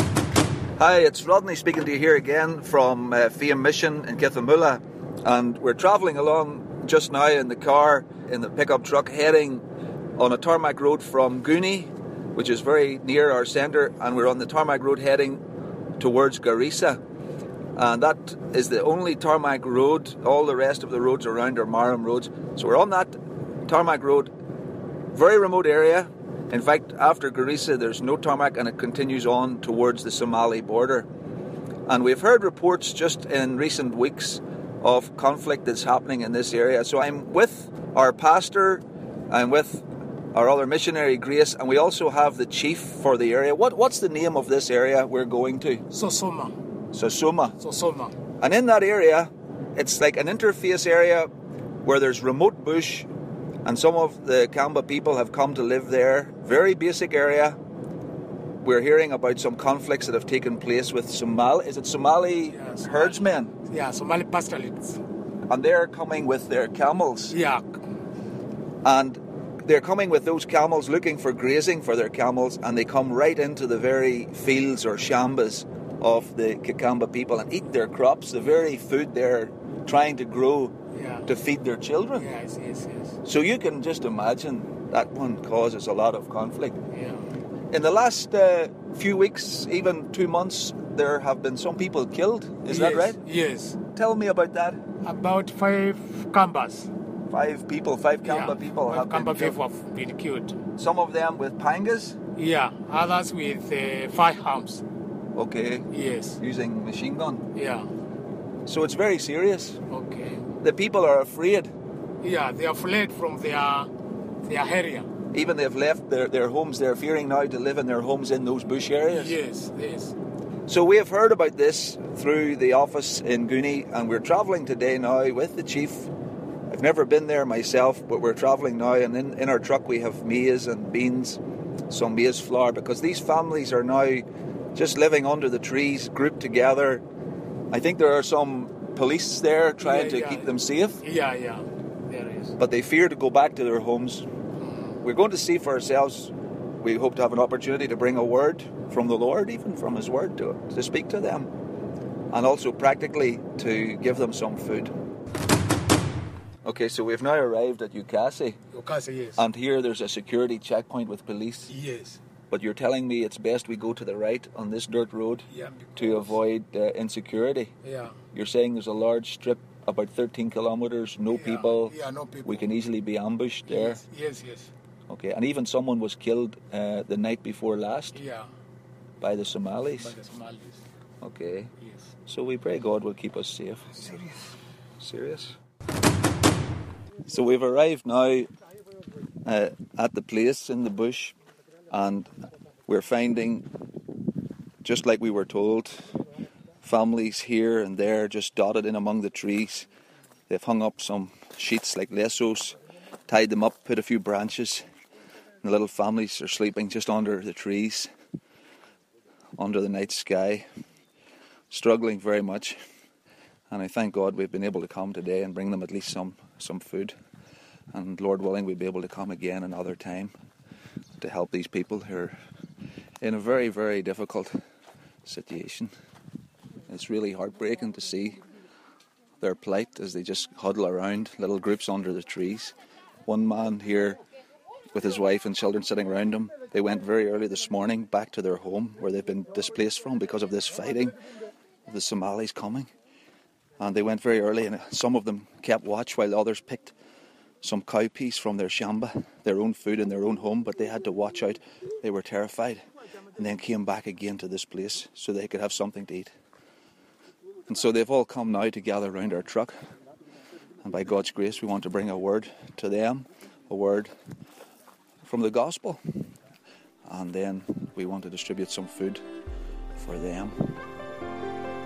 Hi, it's Rodney speaking to you here again from uh, Fiam Mission in Kithamula, and we're travelling along just now in the car in the pickup truck heading on a tarmac road from Goonie, which is very near our centre, and we're on the tarmac road heading towards Garissa. And that is the only tarmac road. All the rest of the roads around are Marham roads. So we're on that tarmac road very remote area. In fact, after Garissa, there's no tarmac and it continues on towards the Somali border. And we've heard reports just in recent weeks of conflict that's happening in this area. So I'm with our pastor, I'm with our other missionary, Grace, and we also have the chief for the area. What, what's the name of this area we're going to? Sosoma. Sosoma. Sosoma. And in that area, it's like an interface area where there's remote bush, and some of the Kamba people have come to live there. Very basic area. We're hearing about some conflicts that have taken place with Somali. Is it Somali Yeah, Somali. herdsmen? Yeah, Somali pastoralists. And they're coming with their camels, Yeah. and they're coming with those camels looking for grazing for their camels, and they come right into the very fields or shambas of the Kakamba people and eat their crops, the very food they're trying to grow Yeah. to feed their children. Yes, yes, yes. So you can just imagine that one causes a lot of conflict. Yeah. In the last uh, few weeks, even two months, there have been some people killed. Is that Yes, right? Yes. Tell me about that. About five Kambas. Five people, five Kamba yeah. people five have Kamba been people have been killed. killed. Some of them with pangas. Yeah. Others with uh, firearms. Okay, Yes. using machine gun. Yeah. So it's very serious. Okay. The people are afraid. Yeah, they are fled from their their area. Even they've left their, their homes. They're fearing now to live in their homes in those bush areas. Yes, yes. So we have heard about this through the office in Goonie, and we're travelling today now with the chief. I've never been there myself, but we're travelling now, and in, in our truck we have maize and beans, some maize flour, because these families are now just living under the trees, grouped together. I think there are some police there trying Yeah, to yeah. keep them safe, Yeah, yeah. There is. but they fear to go back to their homes. We're going to see for ourselves. We hope to have an opportunity to bring a word from the Lord, even from His Word, to, to speak to them and also practically to give them some food. Okay, so we've now arrived at Ukasi, Okay, so yes. and here there's a security checkpoint with police. yes. But you're telling me it's best we go to the right on this dirt road Yeah. to avoid uh, insecurity. Yeah. You're saying there's a large strip, about 13 kilometers, no Yeah, people. yeah, no people. We can easily be ambushed there. Yes, yes, yes. Okay, and even someone was killed uh, the night before last Yeah. by the Somalis. By the Somalis. Okay, Yes. so we pray God will keep us safe. Serious. Serious. So we've arrived now uh, at the place in the bush, and we're finding, just like we were told, families here and there just dotted in among the trees. They've hung up some sheets like lesos, tied them up, put a few branches, and the little families are sleeping just under the trees, under the night sky, struggling very much. And I thank God we've been able to come today and bring them at least some, some food. And Lord willing, we'll be able to come again another time to help these people who are in a very, very difficult situation. It's really heartbreaking to see their plight as they just huddle around, little groups under the trees. One man here with his wife and children sitting around him. They went very early this morning back to their home where they've been displaced from because of this fighting, of the Somalis coming and they went very early and some of them kept watch while others picked some cowpeas from their shamba, their own food in their own home, but they had to watch out. They were terrified and then came back again to this place so they could have something to eat. And so they've all come now to gather round our truck. And by God's grace, we want to bring a word to them, a word from the gospel. And then we want to distribute some food for them.